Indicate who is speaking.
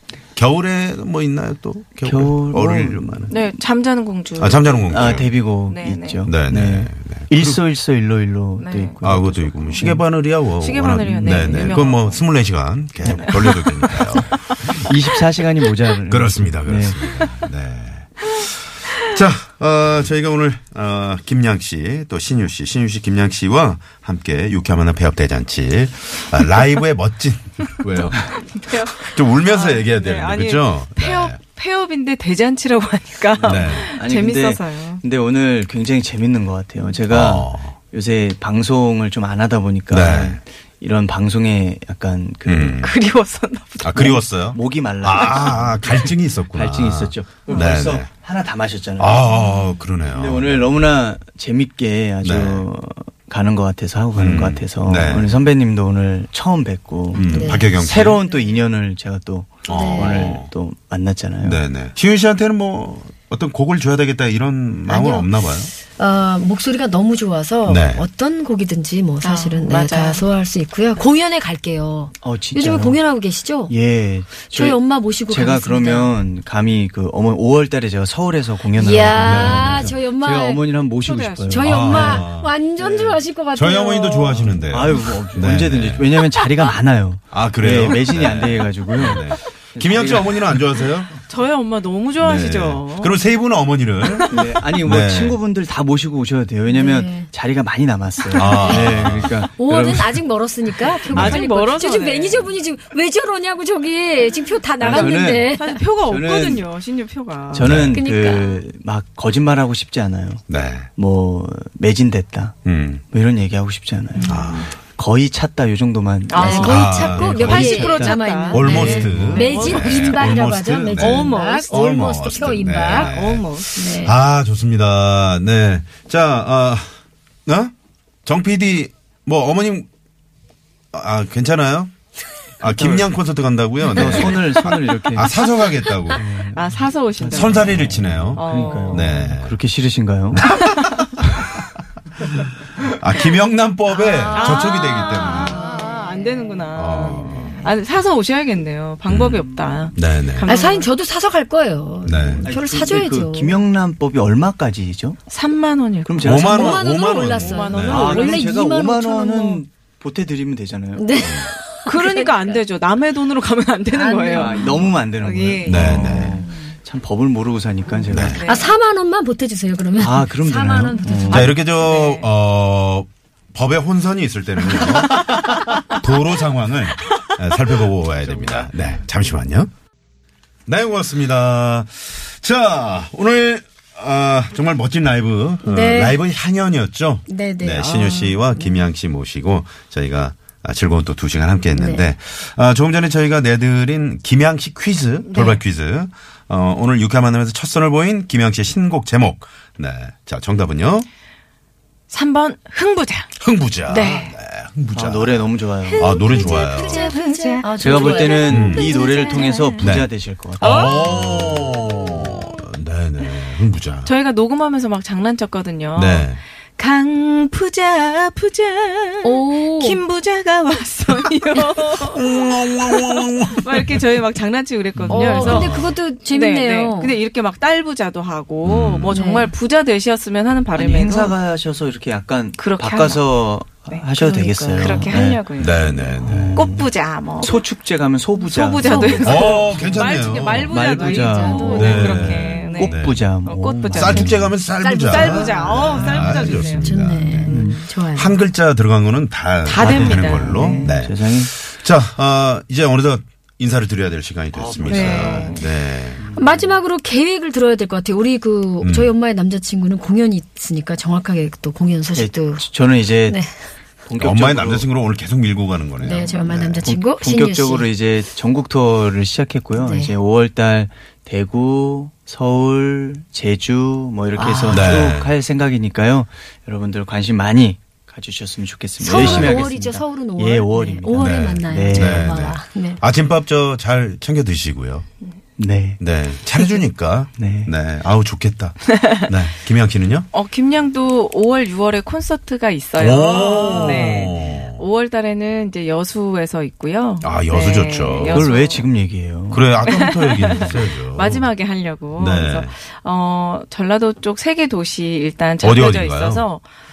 Speaker 1: 겨울에 뭐 있나요 또?
Speaker 2: 겨울은-
Speaker 1: 어울릴 만한.
Speaker 3: 네, 잠자는 공주.
Speaker 1: 아, 잠자는 공주.
Speaker 2: 아 데뷔곡
Speaker 3: 네, 네.
Speaker 2: 있죠.
Speaker 1: 네, 네, 네.
Speaker 2: 일소 일소 일로 일로도
Speaker 3: 네.
Speaker 2: 있고.
Speaker 1: 아, 그것도 있고. 뭐 시계 바늘이야, 뭐.
Speaker 3: 시계 바늘이요, 네,
Speaker 1: 네.
Speaker 3: 유명한 네.
Speaker 1: 그건 뭐 24시간 계속 돌려도 되니까요.
Speaker 2: 24시간이 모자라요.
Speaker 1: 음. 그렇습니다. 그렇습니다. 네. 자, 어, 저희가 오늘, 어, 김양 씨, 또 신유 씨, 신유 씨, 김양 씨와 함께 유쾌한 만남 배합 대잔치, 아, 라이브의 멋진, 왜요?
Speaker 3: 페어-
Speaker 1: 좀 울면서 얘기해야
Speaker 3: 네,
Speaker 1: 되는데,
Speaker 3: 아니,
Speaker 1: 그죠?
Speaker 3: 폐업, 폐업인데 대잔치라고 하니까
Speaker 1: 네.
Speaker 2: 아니, 근데,
Speaker 3: 재밌어서요.
Speaker 2: 근데 오늘 굉장히 재밌는 것 같아요. 제가
Speaker 1: 어.
Speaker 2: 요새 방송을 좀 안 하다 보니까
Speaker 1: 네.
Speaker 2: 이런 방송에 약간 그
Speaker 1: 음.
Speaker 3: 그리웠었나 보다.
Speaker 1: 아, 그리웠어요?
Speaker 2: 목이 말라.
Speaker 1: 아, 아, 갈증이 있었구나.
Speaker 2: 갈증이 있었죠.
Speaker 1: 네,
Speaker 2: 벌써
Speaker 1: 네.
Speaker 2: 하나 다 마셨잖아요.
Speaker 1: 아, 아, 그러네요.
Speaker 2: 근데 오늘 너무나 재밌게 아주
Speaker 1: 네.
Speaker 2: 가는 것 같아서 하고 가는
Speaker 1: 음.
Speaker 2: 것 같아서
Speaker 1: 네.
Speaker 2: 오늘 선배님도 오늘 처음 뵙고
Speaker 1: 음,
Speaker 2: 또
Speaker 1: 박혜경 씨.
Speaker 2: 새로운 또 인연을 제가 또
Speaker 1: 어.
Speaker 2: 오늘 또 만났잖아요.
Speaker 1: 네네. 시윤 씨한테는 뭐 어떤 곡을 줘야 되겠다 이런 마음은
Speaker 4: 아니요.
Speaker 1: 없나 봐요.
Speaker 4: 어, 목소리가 너무 좋아서
Speaker 1: 네.
Speaker 4: 어떤 곡이든지 뭐 사실은 네,
Speaker 3: 맞아요.
Speaker 4: 다 소화할 수 있고요 공연에 갈게요
Speaker 2: 어, 진짜요?
Speaker 4: 요즘에 공연하고 계시죠?
Speaker 2: 예.
Speaker 4: 저희 엄마 모시고
Speaker 2: 제가
Speaker 4: 가겠습니다.
Speaker 2: 그러면 감히 그 어머 5월 달에 제가 서울에서 공연을
Speaker 4: 이야,
Speaker 2: 하거든요.
Speaker 4: 저희 엄마-
Speaker 2: 제가 네. 어머니를 네. 한번 모시고
Speaker 3: 초대하시-
Speaker 2: 싶어요.
Speaker 4: 저희
Speaker 1: 아.
Speaker 4: 엄마 완전 좋아하실 것 같아요
Speaker 1: 저희 어머니도 좋아하시는데.
Speaker 2: 아유, 뭐,
Speaker 1: 네,
Speaker 2: 언제든지.
Speaker 1: 네.
Speaker 2: 왜냐면 자리가 많아요.
Speaker 1: 아, 그래요?
Speaker 2: 네, 매진이
Speaker 1: 네.
Speaker 2: 안 돼 가지고요.
Speaker 1: 김양 씨 어머니는 안 좋아하세요? 네.
Speaker 3: 저희 엄마 너무 좋아하시죠.
Speaker 1: 그럼 세 분은 어머니를.
Speaker 2: 네, 아니 뭐
Speaker 1: 네.
Speaker 2: 친구분들 다 모시고 오셔야 돼요. 왜냐면
Speaker 4: 네.
Speaker 2: 자리가 많이 남았어요.
Speaker 1: 아.
Speaker 2: 네, 그러니까
Speaker 4: 5월은 아직 멀었으니까 표
Speaker 3: 아직 멀어서
Speaker 4: 지금
Speaker 3: 그래.
Speaker 4: 매니저분이 지금 왜 저러냐고 저기 지금 표 다
Speaker 2: 저는-
Speaker 4: 나갔는데
Speaker 3: 사실 표가
Speaker 2: 저는-
Speaker 3: 없거든요. 신유 표가.
Speaker 2: 저는 그
Speaker 4: 그러니까.
Speaker 2: 막 거짓말하고 싶지 않아요.
Speaker 1: 네.
Speaker 2: 뭐 매진됐다.
Speaker 1: 음.
Speaker 2: 뭐 이런 얘기하고 싶지 않아요. 거의 찼다 요 정도만
Speaker 3: 아,
Speaker 2: 말씀-
Speaker 4: 거의
Speaker 1: 아,
Speaker 4: 찾고
Speaker 2: 네,
Speaker 4: 몇
Speaker 2: 거의
Speaker 4: 80%
Speaker 3: 찼다.
Speaker 4: 남아있는
Speaker 1: Almost.
Speaker 4: 매진
Speaker 1: 네,
Speaker 4: 임박이라고 하죠
Speaker 1: almost.
Speaker 4: 매진
Speaker 1: 네.
Speaker 4: 임박
Speaker 1: Almost.
Speaker 4: almost 표 임박
Speaker 1: 네.
Speaker 4: almost 네.
Speaker 1: 아, 좋습니다. 네. 자, 아, 어? 정 PD, 뭐, 어머님, 아, 괜찮아요? 아, 김양 콘서트
Speaker 2: 또
Speaker 1: 간다고요? 네.
Speaker 2: 손을 손을 이렇게
Speaker 1: 아, 사서 가겠다고.
Speaker 4: 네.
Speaker 3: 아, 사서 오신다.
Speaker 1: 선사리를 치네요.
Speaker 4: 어.
Speaker 2: 그러니까요.
Speaker 1: 네.
Speaker 2: 그렇게 싫으신가요?
Speaker 1: 아, 김영란법에
Speaker 4: 아.
Speaker 1: 저촉이 되기 때문에.
Speaker 3: 아, 안
Speaker 4: 네.
Speaker 3: 되는구나.
Speaker 1: 어.
Speaker 3: 아, 사서 오셔야겠네요. 방법이 없다.
Speaker 1: 네네.
Speaker 4: 아 사인 저도 사서 갈 거예요
Speaker 1: 네.
Speaker 4: 표를
Speaker 2: 근데
Speaker 4: 사줘야죠
Speaker 2: 그 김영란법이 얼마까지죠?
Speaker 3: 3만 원일
Speaker 2: 그럼 제가
Speaker 1: 5만 원,
Speaker 4: 5만 원은
Speaker 1: 5만 원.
Speaker 4: 올랐어요.
Speaker 1: 네.
Speaker 3: 오만 원은
Speaker 2: 아, 그럼
Speaker 4: 원래
Speaker 2: 제가
Speaker 4: 2만
Speaker 2: 5만
Speaker 4: 5천
Speaker 2: 원은
Speaker 4: 원은
Speaker 2: 보태드리면 되잖아요.
Speaker 4: 네.
Speaker 3: 그러니까 안 되죠. 남의 돈으로 가면 안 되는
Speaker 4: 안
Speaker 3: 거예요.
Speaker 2: 아, 너무 안 되는
Speaker 3: 예.
Speaker 2: 거예요.
Speaker 1: 네,
Speaker 2: 어,
Speaker 1: 네.
Speaker 2: 참 법을 모르고 사니까 제가.
Speaker 1: 네.
Speaker 4: 아 4만 원만 보태주세요 그러면
Speaker 2: 아, 그럼
Speaker 4: 4만 원
Speaker 2: 되나요?
Speaker 4: 보태주세요
Speaker 1: 자, 이렇게 저,
Speaker 4: 아, 네.
Speaker 1: 어, 법의 혼선이 있을 때는요. 도로 상황을 네, 살펴보고 와야 됩니다. 네, 잠시만요. 네, 고맙습니다. 자, 오늘, 아, 정말 멋진 라이브. 어,
Speaker 4: 네.
Speaker 1: 라이브 향연이었죠?
Speaker 4: 네, 네.
Speaker 1: 신유 씨와 김양 씨 모시고 저희가 아, 즐거운 또 두 시간 함께 했는데,
Speaker 4: 네.
Speaker 1: 아, 조금 전에 저희가 내드린 김양 씨 퀴즈,
Speaker 4: 네.
Speaker 1: 돌발 퀴즈. 어, 오늘 유쾌한 만남에서 첫 선을 보인 김양 씨의 신곡 제목. 네. 자, 정답은요?
Speaker 3: 3번 흥부자.
Speaker 1: 흥부자.
Speaker 3: 네.
Speaker 1: 무자.
Speaker 2: 아, 노래 너무 좋아요.
Speaker 1: 아, 노래 좋아요.
Speaker 4: 아,
Speaker 2: 제가 볼
Speaker 4: 좋아요.
Speaker 2: 때는 이 노래를 통해서 부자
Speaker 1: 네.
Speaker 2: 되실
Speaker 3: 어,
Speaker 2: 것 같아요.
Speaker 1: 어. 네네. 흥부자.
Speaker 3: 저희가 어. 녹음하면서 막 장난쳤거든요.
Speaker 1: 네.
Speaker 3: 강부자 부자
Speaker 4: 오.
Speaker 3: 김부자가 왔어요. 막 이렇게 저희 막 장난치고 그랬거든요.
Speaker 4: 어,
Speaker 3: 네, 그래서
Speaker 4: 근데 그것도 재밌네요.
Speaker 3: 네, 네. 근데 이렇게 막 딸 부자도 하고
Speaker 1: 음.
Speaker 3: 뭐 정말
Speaker 4: 네.
Speaker 3: 부자 되셨으면 하는
Speaker 2: 아니,
Speaker 3: 바람에
Speaker 2: 행사 가셔서 이렇게 약간
Speaker 3: 그렇게
Speaker 2: 바꿔서
Speaker 3: 하려고. 네,
Speaker 2: 하셔도
Speaker 4: 그러니까요.
Speaker 2: 되겠어요.
Speaker 3: 그렇게
Speaker 2: 네.
Speaker 3: 하려고요.
Speaker 1: 네네네.
Speaker 3: 꽃부자 뭐
Speaker 2: 소축제 가면 소부자.
Speaker 3: 소부자도 해서
Speaker 1: 어,
Speaker 3: 말
Speaker 1: 괜찮네요.
Speaker 3: 중에 말부자도
Speaker 2: 말부자.
Speaker 3: 있고
Speaker 1: 네.
Speaker 3: 네, 그렇게 네.
Speaker 2: 꽃부자. 뭐.
Speaker 3: 어, 꽃부자
Speaker 1: 쌀축제 가면 쌀부자.
Speaker 3: 쌀부자. 어, 쌀부자
Speaker 1: 아,
Speaker 3: 좋네요.
Speaker 1: 좋습니다.
Speaker 4: 좋네. 음, 좋아요.
Speaker 1: 한 글자 들어간 거는 다,
Speaker 3: 다 됩니다.
Speaker 1: 되는 걸로. 네.
Speaker 2: 세상에.
Speaker 1: 자, 아, 이제 어느덧 인사를 드려야 될 시간이 됐습니다.
Speaker 3: 네.
Speaker 1: 네.
Speaker 4: 마지막으로 계획을 들어야 될 것 같아요. 우리 그
Speaker 1: 음.
Speaker 4: 저희 엄마의 남자친구는 공연이 있으니까 정확하게 또 공연 소식도
Speaker 2: 예, 저는 이제
Speaker 4: 네.
Speaker 2: 본격적으로
Speaker 1: 엄마의 남자친구로 오늘 계속 밀고 가는 거네요.
Speaker 4: 네, 저희 엄마의
Speaker 2: 본-
Speaker 4: 남자친구 신유 씨.
Speaker 2: 본격적으로 이제 전국 투어를 시작했고요.
Speaker 4: 네.
Speaker 2: 이제 5월달 대구, 서울, 제주 뭐 이렇게 해서
Speaker 1: 아.
Speaker 2: 쭉
Speaker 1: 네.
Speaker 2: 할 생각이니까요. 여러분들 관심 많이 가주셨으면 좋겠습니다.
Speaker 4: 서울은
Speaker 2: 열심히
Speaker 4: 5월이죠.
Speaker 2: 하겠습니다.
Speaker 4: 서울은 5월.
Speaker 2: 예, 5월입니다.
Speaker 4: 네, 5월에
Speaker 1: 네.
Speaker 4: 만나요.
Speaker 2: 네.
Speaker 4: 저희
Speaker 1: 네,
Speaker 4: 엄마와.
Speaker 1: 네.
Speaker 4: 네.
Speaker 1: 아침밥 저 잘 챙겨 드시고요.
Speaker 2: 네.
Speaker 1: 네. 잘해주니까. 네.
Speaker 2: 네.
Speaker 1: 아우, 좋겠다. 네. 김양 씨는요?
Speaker 3: 어, 김양도 5월 6월에 콘서트가 있어요. 네. 5월 달에는 이제 여수에서 있고요. 네.
Speaker 1: 아, 여수 좋죠.
Speaker 2: 네. 그걸 왜 지금 얘기해요?
Speaker 1: 그래, 아까부터 얘기했어야죠.
Speaker 3: 마지막에 하려고.
Speaker 1: 네.
Speaker 3: 그래서 어, 전라도 쪽 세 개 도시 일단
Speaker 1: 어디
Speaker 3: 잡혀져
Speaker 1: 어딘가요?
Speaker 3: 있어서